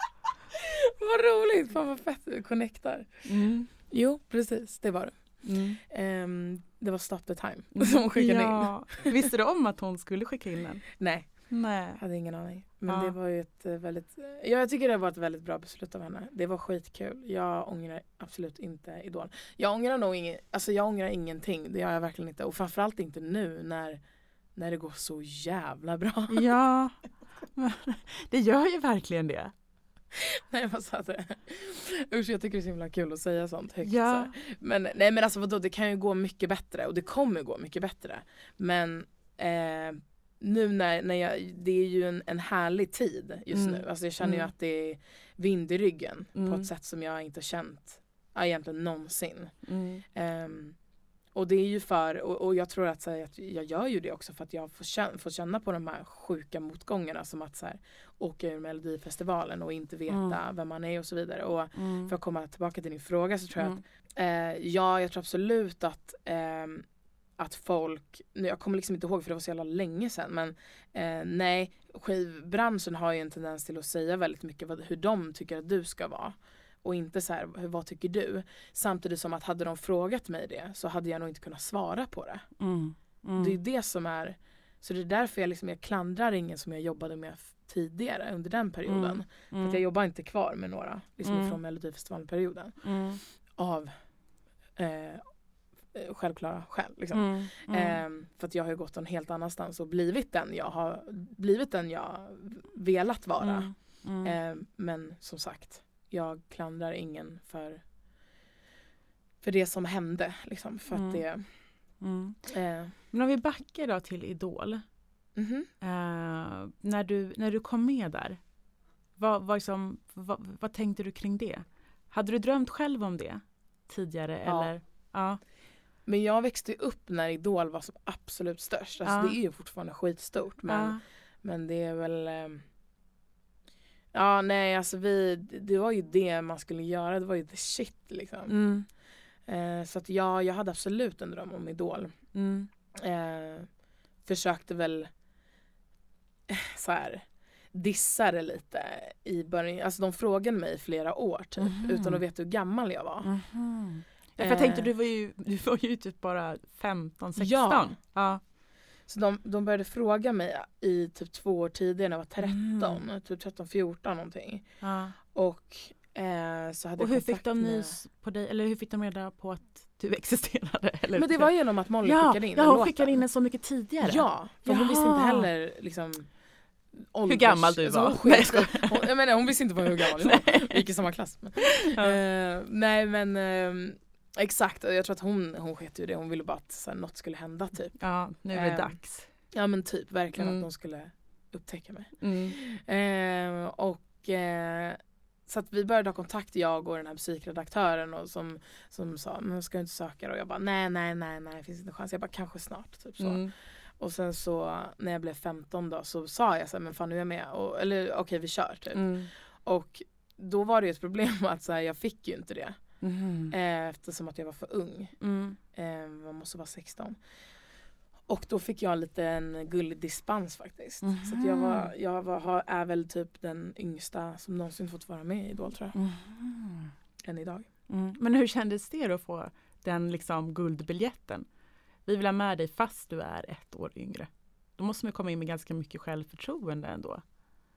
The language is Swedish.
vad roligt! Fan vad fett du connectar. Mm. Jo, precis, det var det. Mm. Ehm, det var Stop the time som hon skickade in. ja. Visste du om att hon skulle skicka in den? Nej, Nej. hade ingen aning. Men Ja. det var ju ett eh, väldigt, ja, jag tycker det var ett väldigt bra beslut av henne. Det var skitkul. Jag ångrar absolut inte Idol. Jag ångrar nog ingen, alltså jag ångrar ingenting. Det gör jag verkligen inte. Och framförallt inte nu när, när det går så jävla bra. Ja, det gör ju verkligen det. nej, vad sa det? Usch, jag tycker det är så himla kul att säga sånt högt. Ja. Så. Men, nej men alltså vadå, det kan ju gå mycket bättre och det kommer gå mycket bättre. Men eh, nu när, när jag, det är ju en, en härlig tid just Mm. nu. Alltså jag känner ju Mm. att det är vind i ryggen på Mm. ett sätt som jag inte känt ja, egentligen någonsin. Mm. Ehm, och det är ju för, och, och jag tror att, så här, att jag gör ju det också för att jag får känna, får känna på de här sjuka motgångarna som att så här, åka ur melodifestivalen och inte veta Mm. vem man är och så vidare. Och Mm. för att komma tillbaka till din fråga så tror jag Mm. att eh, ja, jag tror absolut att ehm, att folk, nu, jag kommer liksom inte ihåg för det var så jävla länge sedan men eh, nej, skivbranschen har ju en tendens till att säga väldigt mycket vad, hur de tycker att du ska vara. Och inte så här, vad tycker du? Samtidigt som att hade de frågat mig det så hade jag nog inte kunnat svara på det. Mm. Mm. Det är det som är Så det är därför jag, liksom, jag klandrar ingen som jag jobbade med tidigare under den perioden. Mm. För att jag jobbar inte kvar med några liksom Mm. från Melodifestivalperioden. Mm. Av eh, självklara skäl. Liksom. Mm. Mm. Ehm, för att jag har gått någon helt annanstans och blivit den jag har blivit den jag velat vara. Mm. Mm. Ehm, men som sagt, jag klandrar ingen för, för det som hände. Liksom, för Mm. att det... Mm. Eh, Men om vi backar då till Idol. mhm. Eh, när, du, när du kom med där, vad, vad, liksom, vad, vad tänkte du kring det? Hade du drömt själv om det tidigare? Ja. Eller? Ja. Men jag växte upp när Idol var som absolut störst. Alltså, Ja. Det är ju fortfarande skitstort. Men, Ja. men det är väl... ehm, ja, nej, alltså vi, det var ju det man skulle göra. Det var ju the shit liksom. Mm. Eh, så att ja, jag hade absolut en dröm om Idol. Mm. Eh, försökte väl eh, så här dissa det lite i början. Alltså de frågade mig i flera år typ, Mhm. utan att veta hur gammal jag var. Ja, För jag tänkte Eh. du var ju, du var ju typ bara 15, 16. Ja. ja. Så de, de började fråga mig i typ två år tidigare när jag var 13, Mm. typ 13, 14 någonting. ja. Och eh, så hade Och hur fick de nys på dig, eller hur fick de reda på att du existerade? Eller? Men det var genom att Molly ja, skickade in ja, hon skickade in den så mycket tidigare. Ja, för hon visste inte Jaha. heller liksom ålders- gammal du alltså, var. Hon, Nej, hon, jag menar, hon visste inte hur gammal jag var. Vi gick i samma klass. Men. Ja. Eh, nej men eh, exakt, och jag tror att hon, hon sket ju det. Hon ville bara att så här, något skulle hända typ. Ja, nu är det Ehm, dags. Ja men typ, verkligen Mm. att de skulle upptäcka mig. Mm. Eh, och eh, så att vi började ha kontakt jag och den här musikredaktören och som, som sa men ska du inte söka? Och jag bara nej nej nej nej finns inte chans. Jag bara kanske snart. Typ så. Mm. Och sen så när jag blev 15 då så sa jag så här, men fan nu är jag med. Och, eller okej vi kör typ. Mm. Och då var det ett problem att så här, jag fick ju inte det. Eh, eftersom att jag var för ung. Mm. Eh, man måste vara 16. Och då fick jag en liten gullig dispens faktiskt. Så att jag, var, jag var, är väl typ den yngsta som någonsin fått vara med i Idol tror jag. Mhm. Än idag. Mm. Men hur kändes det då att få den liksom guldbiljetten? Vi vill ha med dig fast du är ett år yngre. Då måste man komma in med ganska mycket självförtroende ändå.